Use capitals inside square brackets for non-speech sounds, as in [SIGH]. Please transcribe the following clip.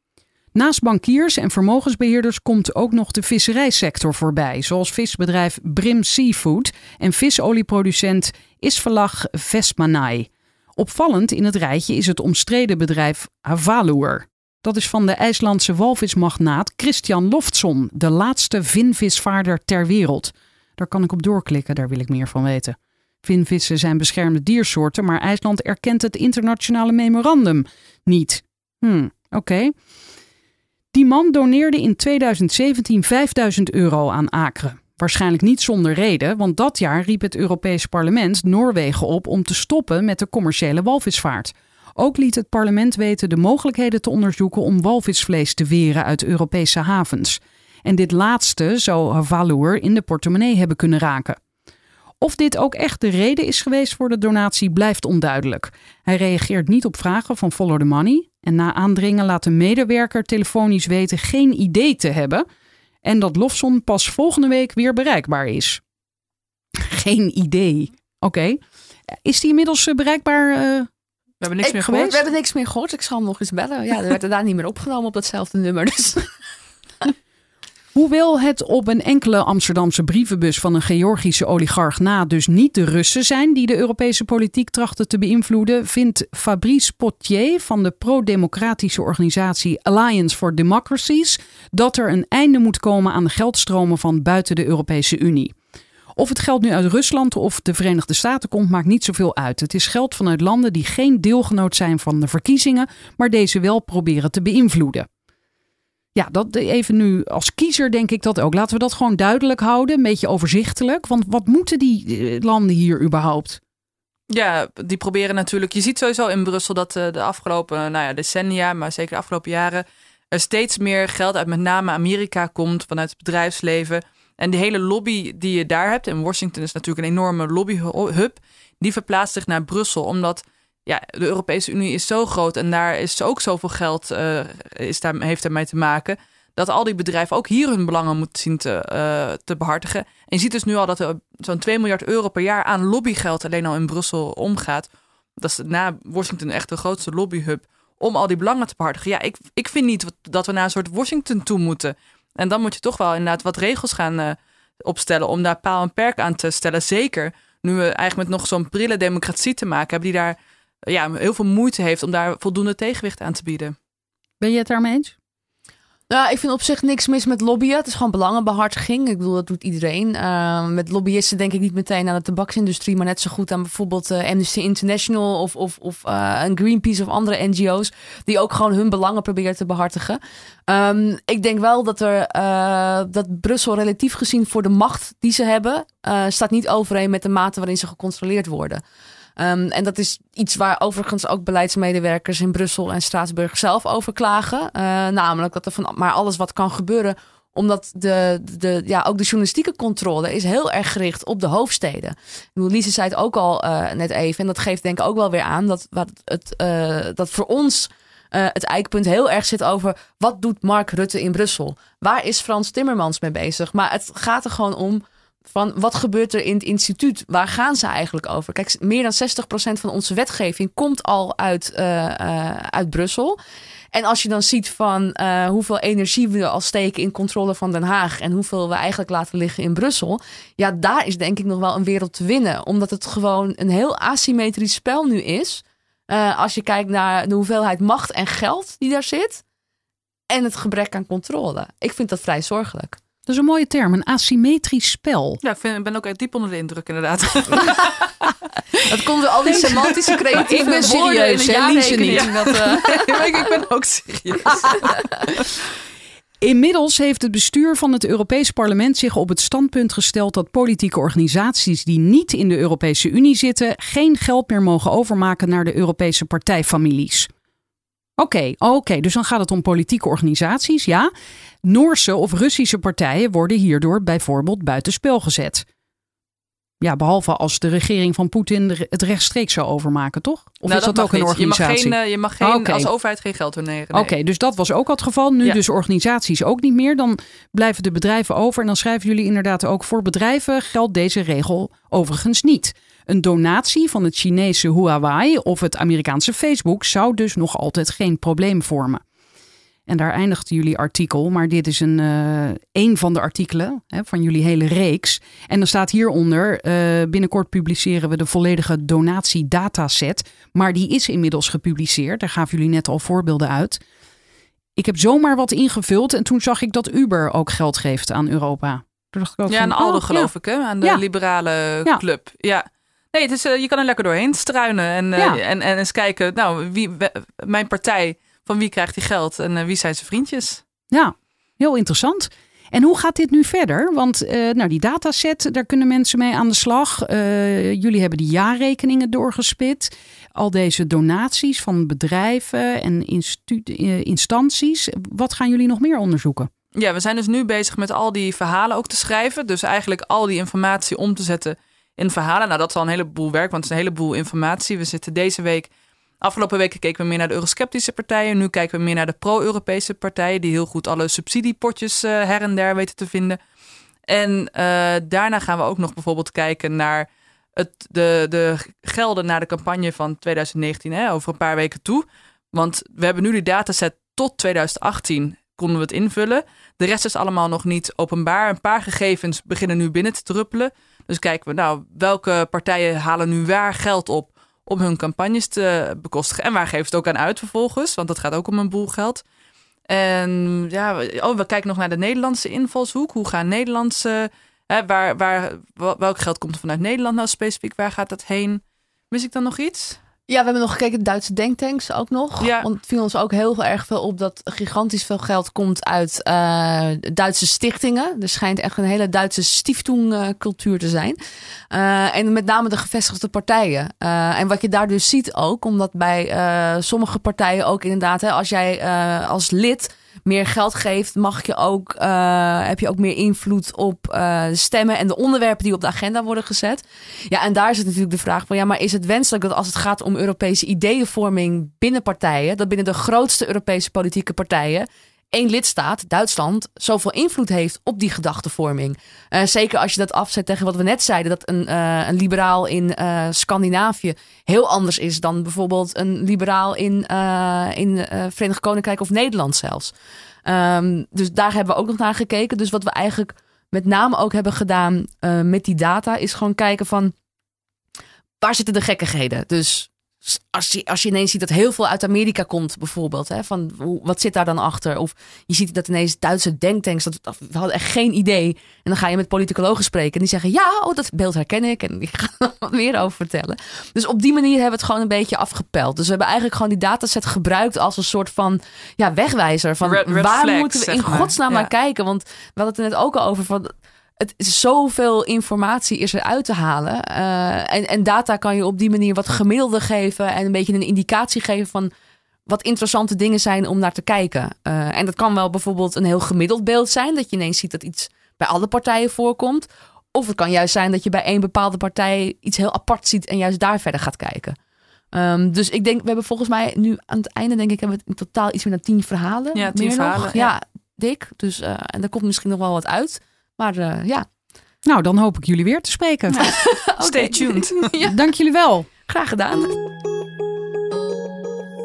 Naast bankiers en vermogensbeheerders komt ook nog de visserijsector voorbij, zoals visbedrijf Brim Seafood en visolieproducent Isvalach Vestmanai. Opvallend in het rijtje is het omstreden bedrijf Havalur. Dat is van de IJslandse walvismagnaat Christian Loftsson, de laatste vinvisvaarder ter wereld. Daar kan ik op doorklikken, daar wil ik meer van weten. Vinvissen zijn beschermde diersoorten, maar IJsland erkent het internationale memorandum niet. Hm, oké. Die man doneerde in 2017 5000 euro aan Acre. Waarschijnlijk niet zonder reden, want dat jaar riep het Europees Parlement Noorwegen op om te stoppen met de commerciële walvisvaart. Ook liet het parlement weten de mogelijkheden te onderzoeken om walvisvlees te weren uit Europese havens. En dit laatste zou Havaloer in de portemonnee hebben kunnen raken. Of dit ook echt de reden is geweest voor de donatie blijft onduidelijk. Hij reageert niet op vragen van Follow the Money. En na aandringen laat de medewerker telefonisch weten geen idee te hebben. En dat Lofson pas volgende week weer bereikbaar is. Geen idee. Oké. Is die inmiddels eh, bereikbaar? eh? We hebben niks Ik meer gehoord-. We hebben niks meer gehoord. Ik zal hem nog eens bellen. Ja, er werd er daar niet meer opgenomen op datzelfde nummer. Dus. Hoewel het op een enkele Amsterdamse brievenbus van een Georgische oligarch na dus niet de Russen zijn die de Europese politiek trachten te beïnvloeden, vindt Fabrice Potier van de pro-democratische organisatie Alliance for Democracies dat er een einde moet komen aan de geldstromen van buiten de Europese Unie. Of het geld nu uit Rusland of de Verenigde Staten komt, maakt niet zoveel uit. Het is geld vanuit landen die geen deelgenoot zijn van de verkiezingen, maar deze wel proberen te beïnvloeden. Ja, dat even nu als kiezer denk ik dat ook. Laten we dat gewoon duidelijk houden, een beetje overzichtelijk. Want wat moeten die eh, landen hier überhaupt? Ja, die proberen natuurlijk. Je ziet sowieso in Brussel dat eh, de afgelopen nou ja, decennia, maar zeker de afgelopen jaren, er steeds meer geld uit met name Amerika komt vanuit het bedrijfsleven. En die hele lobby die je daar hebt, en Washington is natuurlijk een enorme lobbyhub, die verplaatst zich naar Brussel. Omdat ja, de Europese Unie is zo groot en daar is ook zoveel geld uh, is daar, heeft ermee te maken. Dat al die bedrijven ook hier hun belangen moeten zien te, uh, te behartigen. En je ziet dus nu al dat er zo'n 2 miljard euro per jaar aan lobbygeld alleen al in Brussel omgaat. Dat is na Washington echt de grootste lobbyhub om al die belangen te behartigen. Ja, ik, ik vind niet dat we naar een soort Washington toe moeten. En dan moet je toch wel inderdaad wat regels gaan uh, opstellen om daar paal en perk aan te stellen. Zeker nu we eigenlijk met nog zo'n prille democratie te maken hebben die daar ja, heel veel moeite heeft om daar voldoende tegenwicht aan te bieden. Ben je het daarmee eens? Nou, ik vind op zich niks mis met lobbyen. Het is gewoon belangenbehartiging. Ik bedoel, dat doet iedereen. Uh, met lobbyisten denk ik niet meteen aan de tabaksindustrie, maar net zo goed aan bijvoorbeeld uh, Amnesty International of, of, of uh, een Greenpeace of andere NGO's, die ook gewoon hun belangen proberen te behartigen. Um, ik denk wel dat er dat Brussel relatief gezien voor de macht die ze hebben, staat niet overeen met de mate waarin ze gecontroleerd worden. Um, en dat is iets waar overigens ook beleidsmedewerkers in Brussel en Straatsburg zelf over klagen. Uh, namelijk dat er van maar alles wat kan gebeuren omdat de, de, ja, ook de journalistieke controle is heel erg gericht op de hoofdsteden. Lise zei het ook al uh, net even. En dat geeft denk ik ook wel weer aan dat, wat het, uh, dat voor ons het eikpunt heel erg zit over wat doet Mark Rutte in Brussel? Waar is Frans Timmermans mee bezig? Maar het gaat er gewoon om van wat gebeurt er in het instituut? Waar gaan ze eigenlijk over? Kijk, meer dan 60% van onze wetgeving komt al uit, uh, uh, uit Brussel. En als je dan ziet van uh, hoeveel energie we al steken in controle van Den Haag en hoeveel we eigenlijk laten liggen in Brussel, ja, daar is denk ik nog wel een wereld te winnen. Omdat het gewoon een heel asymmetrisch spel nu is. als je kijkt naar de hoeveelheid macht en geld die daar zit en het gebrek aan controle. Ik vind dat vrij zorgelijk. Dat is een mooie term, een asymmetrisch spel. Ja, ik, vind, ik ben ook echt diep onder de indruk, inderdaad. [LAUGHS] dat komt door al die semantische creatieve Ik ben serieus, hè, Lise niet. Dat, [LAUGHS] uh... ik ben ook serieus. [LAUGHS] Inmiddels heeft het bestuur van het Europees Parlement zich op het standpunt gesteld dat politieke organisaties die niet in de Europese Unie zitten geen geld meer mogen overmaken naar de Europese partijfamilies. Oké, okay, oké, okay, dus dan gaat het om politieke organisaties, ja. Noorse of Russische partijen worden hierdoor bijvoorbeeld buitenspel gezet. Ja, behalve als de regering van Poetin het rechtstreeks zou overmaken, toch? Of nou, is dat, dat ook een organisatie? Je mag geen, je mag geen okay. als overheid geen geld doneren. Nee. Oké, dus dat was ook het geval. Nu ja. dus organisaties ook niet meer. Dan blijven de bedrijven over. En dan schrijven jullie inderdaad ook voor bedrijven geldt deze regel overigens niet. Een donatie van het Chinese Huawei of het Amerikaanse Facebook zou dus nog altijd geen probleem vormen. En daar eindigt jullie artikel, maar dit is een, uh, een van de artikelen hè, van jullie hele reeks. En dan staat hieronder, uh, binnenkort publiceren we de volledige donatiedataset. Maar die is inmiddels gepubliceerd, daar gaven jullie net al voorbeelden uit. Ik heb zomaar wat ingevuld en toen zag ik dat Uber ook geld geeft aan Europa. ja, aan Aldo oh, geloof ja. ik, hè? aan de ja. liberale ja. club. Ja. Nee, het is, uh, je kan er lekker doorheen struinen en, ja. en, en eens kijken, nou, wie, mijn partij, van wie krijgt hij geld en uh, wie zijn zijn vriendjes? Ja, heel interessant. En hoe gaat dit nu verder? Want nou, die dataset, daar kunnen mensen mee aan de slag. jullie hebben die jaarrekeningen doorgespit. Al deze donaties van bedrijven en instanties. Wat gaan jullie nog meer onderzoeken? Ja, we zijn dus nu bezig met al die verhalen ook te schrijven. Dus eigenlijk al die informatie om te zetten in verhalen. Nou, dat is al een heleboel werk, want het is een heleboel informatie. We zitten deze week, afgelopen weken keken we meer naar de eurosceptische partijen. Nu kijken we meer naar de pro-Europese partijen, die heel goed alle subsidiepotjes uh, her en der weten te vinden. En uh, daarna gaan we ook nog bijvoorbeeld kijken naar het, de, de gelden naar de campagne van 2019, hè, over een paar weken toe. Want we hebben nu die dataset tot 2018 konden we het invullen. De rest is allemaal nog niet openbaar. Een paar gegevens beginnen nu binnen te druppelen. Dus kijken we, nou, welke partijen halen nu waar geld op om hun campagnes te bekostigen? En waar ze het ook aan uit vervolgens? Want dat gaat ook om een boel geld. En ja, oh, we kijken nog naar de Nederlandse invalshoek. Hoe gaan Nederlandse Hè, waar, waar, wel- welk geld komt er vanuit Nederland nou specifiek? Waar gaat dat heen? Mis ik dan nog iets? Ja, we hebben nog gekeken, Duitse denktanks ook nog. Ja. Want het viel ons ook heel erg veel op dat gigantisch veel geld komt uit eh, Duitse stichtingen. Er schijnt echt een hele Duitse stiftung-cultuur te zijn. Eh, en met name de gevestigde partijen. Eh, en wat je daar dus ziet ook, omdat bij eh, sommige partijen ook inderdaad, hè, als jij eh, als lid meer geld geeft, mag je ook, eh, heb je ook meer invloed op eh, stemmen en de onderwerpen die op de agenda worden gezet. Ja, en daar zit natuurlijk de vraag van, ja, maar is het wenselijk dat als het gaat om Europese ideeënvorming binnen partijen, dat binnen de grootste Europese politieke partijen, één lidstaat, Duitsland, zoveel invloed heeft op die gedachtevorming? Eh, zeker als je dat afzet tegen wat we net zeiden, dat een, eh, een liberaal in eh, Scandinavië heel anders is dan bijvoorbeeld een liberaal in, in Verenigd Koninkrijk of Nederland zelfs. Ehm, dus daar hebben we ook nog naar gekeken. Dus wat we eigenlijk met name ook hebben gedaan met die data, is gewoon kijken van waar zitten de gekkigheden? Dus als je, als je ineens ziet dat heel veel uit Amerika komt, bijvoorbeeld, hè, van hoe, wat zit daar dan achter? Of je ziet dat ineens Duitse denktanks, dat, we hadden echt geen idee. En dan ga je met politicologen spreken en die zeggen, ja, oh, dat beeld herken ik. En [LAUGHS] ik ga er wat meer over vertellen. Dus op die manier hebben we het gewoon een beetje afgepeld. Dus we hebben eigenlijk gewoon die dataset gebruikt als een soort van ja, wegwijzer. Van Red- red waar flags, moeten we in maar. godsnaam Ja. naar kijken? Want we hadden het er net ook al over van het is zoveel informatie is er uit te halen. Eh, en, en data kan je op die manier wat gemiddelde geven en een beetje een indicatie geven van wat interessante dingen zijn om naar te kijken. Eh, en dat kan wel bijvoorbeeld een heel gemiddeld beeld zijn, dat je ineens ziet dat iets bij alle partijen voorkomt. Of het kan juist zijn dat je bij één bepaalde partij iets heel apart ziet en juist daar verder gaat kijken. Ehm, dus ik denk, we hebben volgens mij nu aan het einde, denk ik, hebben we in totaal iets meer dan tien verhalen. Ja, tien Meer nog. verhalen, Ja, ja. dik. Dus, eh, en daar komt misschien nog wel wat uit. Maar eh, ja, Nou, dan hoop ik jullie weer te spreken. [LAUGHS] Stay tuned. [LAUGHS] ja, Dank jullie wel. graag gedaan.